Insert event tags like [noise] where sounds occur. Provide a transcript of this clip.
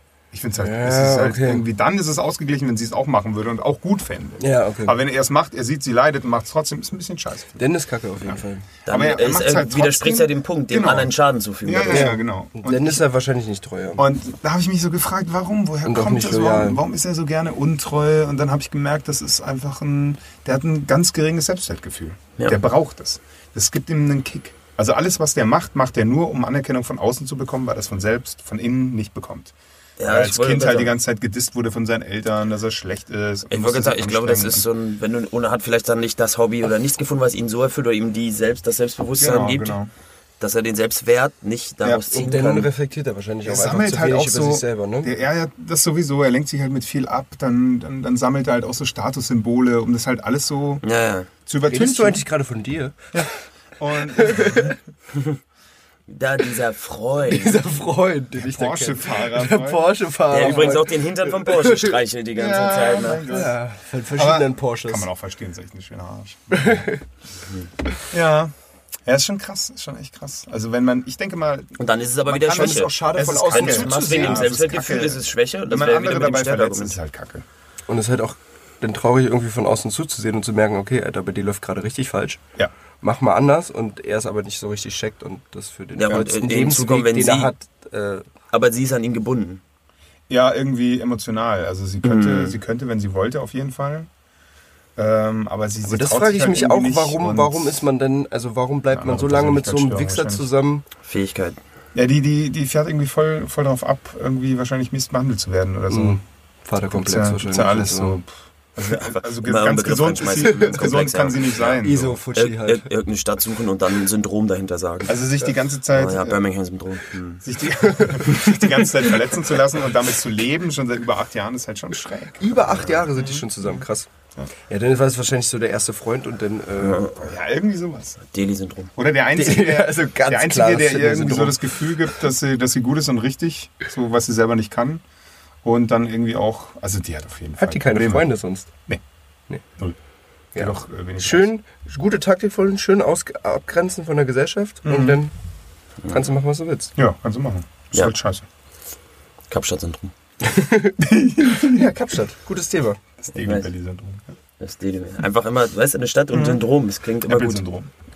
Ich finde halt, Ja, es ist halt okay. irgendwie, dann ist es ausgeglichen, wenn sie es auch machen würde und auch gut fände. Ja, okay. Aber wenn er es macht, er sieht, sie leidet und macht es trotzdem, ist ein bisschen scheiße. Dennis Kacke auf jeden Fall. Dann Aber er ist- macht's äh, halt widerspricht ja trotzdem. dem Punkt, dem Genau. anderen Schaden zufügen. Ja, ja, dadurch. ja, genau. Und dann ist er wahrscheinlich nicht treuer. Und da habe ich mich so gefragt, warum, woher Und doch kommt nicht das? loyal. Warum, warum ist er so gerne untreu? Und dann habe ich gemerkt, das ist einfach ein, der hat ein ganz geringes Selbstwertgefühl. Ja. Der braucht es. Das gibt ihm einen Kick. Also alles, was der macht, macht er nur, um Anerkennung von außen zu bekommen, weil er es von selbst, von innen nicht bekommt. Ja, Weil er ich als wollte Kind gerade halt die sagen- ganze Zeit gedisst wurde von seinen Eltern, dass er schlecht ist. Ich wollte gerade sagen, ich glaube, das ist so. so ein, wenn du ohne hat vielleicht dann nicht das Hobby oder nichts gefunden, was ihn so erfüllt oder ihm die selbst das Selbstbewusstsein Genau, gibt, genau. dass er den Selbstwert nicht daraus Ja, ziehen Und dann kann. reflektiert er wahrscheinlich Er auch einfach zu sammelt halt wenig auch über so. sich selber, ne? Der, er, ja, das sowieso. Er lenkt sich halt mit viel ab. Dann, dann, dann sammelt er halt auch so Statussymbole, um das halt alles so Ja, ja. zu übertünchen. Redest du eigentlich gerade von [laughs] dir? Und äh, [laughs] Da [laughs] dieser Freud, Dieser Freund, den ich da kenne. Porsche-Fahrer. Der Porsche-Fahrer. der übrigens auch den Hintern von Porsche streichelt die ganze Zeit. Ne? Ja, von verschiedenen Porsches. Kann man auch verstehen, ist echt ein schöner [laughs] Arsch. ja. Ja, ist schon krass, ist schon echt krass. Also wenn man, ich denke mal, Und dann ist es aber Man wieder kann- das Schwäche. ist auch schade, Es von ist außen Wenn du es kacke. machst wegen Ja, dem das ist Selbstwertgefühl, kacke. ist es Schwäche. Und wenn das man wäre wieder andere mit dem dabei verletzt, Stärkeargument. ist halt kacke. Und es ist halt auch dann traurig, irgendwie von außen zuzusehen und zu merken, okay, Alter, bei dir läuft gerade richtig falsch. Ja. Mach mal anders und er es aber nicht so richtig checkt und das für den Ja, und ganzen in dem Zugang, wenn den sie- er hat, äh, Aber sie ist an ihn gebunden. Ja, irgendwie emotional. Also sie könnte, Mhm. sie könnte, wenn sie wollte, auf jeden Fall. Ähm, aber sie, Aber sie das traut frage sich ich halt mich irgendwie auch, nicht warum, und- warum ist man denn, also warum bleibt Ja, man so andere lange mit so einem Persönlichkeitsstörung Wichser zusammen? Fähigkeit. Ja, die, die, die fährt irgendwie voll, voll drauf ab, irgendwie wahrscheinlich mies behandelt zu werden oder so. Mhm. Gibt's Vaterkomplex ja, wahrscheinlich. gibt's ja alles und so. Also, also Immer einen ganz Begriff gesund, ist sie, reinschmeißen, ganz wenn's gesund komplex kann ist. sie nicht sein. ISO Ir Fuji ir halt. irgendeine Stadt suchen und dann ein Syndrom dahinter sagen. Also sich die ganze Ah, Zeit, ja, äh, Birmingham-Syndrom. Hm. sich, die, [laughs] sich die ganze Zeit verletzen zu lassen und damit zu leben, schon seit über acht Jahren, ist halt schon schräg. Über acht Jahre sind die schon zusammen, krass. Ja, dann war es wahrscheinlich so der erste Freund und dann äh, Ja, irgendwie sowas. Deli-Syndrom. Oder der Einzige, Ja, der, also ganz der, Einzige, klares der ihr irgendwie Syndrom. so das Gefühl gibt, dass sie, dass sie gut ist und richtig, so was sie selber nicht kann. Und dann irgendwie auch, also die hat auf jeden Fall. hat die keine Probleme. Freunde sonst. Null. Die Ja. hat auch, äh, wenig Spaß. Schön, gute Taktik von schön aus abgrenzen von der Gesellschaft und dann kannst du machen, was du willst. Ja, kannst du machen. Ist Ja. halt scheiße. Kapstadt-Syndrom. Ja, Kapstadt, gutes Thema. Das Ich weiß. Deli-Syndrom. Mhm. Das Deli. Einfach immer, weißt du, eine Stadt und Syndrom. Das klingt immer gut. Apple-Syndrom.